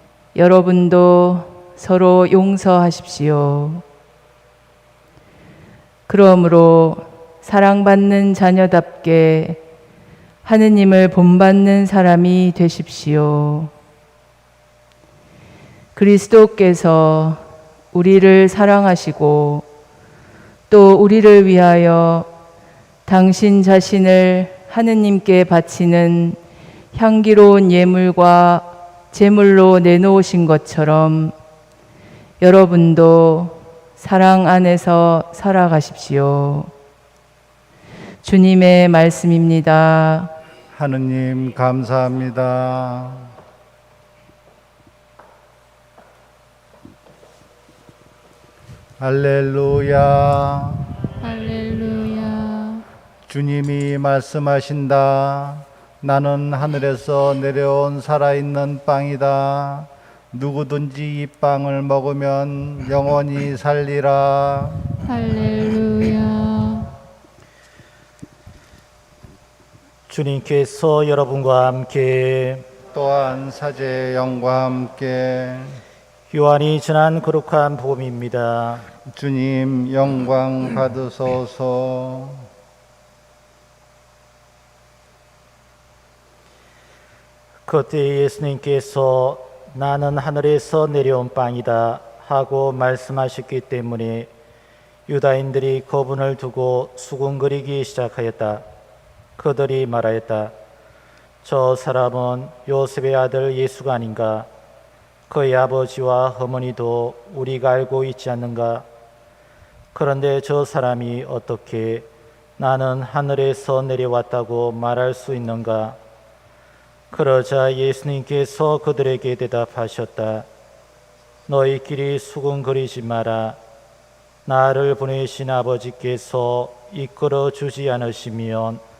여러분도 서로 용서하십시오. 그러므로 사랑받는 자녀답게 하느님을 본받는 사람이 되십시오. 그리스도께서 우리를 사랑하시고 또 우리를 위하여 당신 자신을 하느님께 바치는 향기로운 예물과 제물로 내놓으신 것처럼 여러분도 사랑 안에서 살아가십시오. 주님의 말씀입니다. 하느님 감사합니다. 할렐루야. 할렐루야. 주님이 말씀하신다. 나는 하늘에서 내려온 살아있는 빵이다. 누구든지 이 빵을 먹으면 영원히 살리라. 할렐루야. 주님께서 여러분과 함께 또한 사제의 영과 함께 요한이 전한 거룩한 복음입니다. 주님 영광 받으소서. 그때 예수님께서 나는 하늘에서 내려온 빵이다 하고 말씀하셨기 때문에 유다인들이 거분을 두고 수군거리기 시작하였다. 그들이 말하였다. 저 사람은 요셉의 아들 예수가 아닌가? 그의 아버지와 어머니도 우리가 알고 있지 않는가? 그런데 저 사람이 어떻게 나는 하늘에서 내려왔다고 말할 수 있는가? 그러자 예수님께서 그들에게 대답하셨다. 너희끼리 수군거리지 마라. 나를 보내신 아버지께서 이끌어 주지 않으시면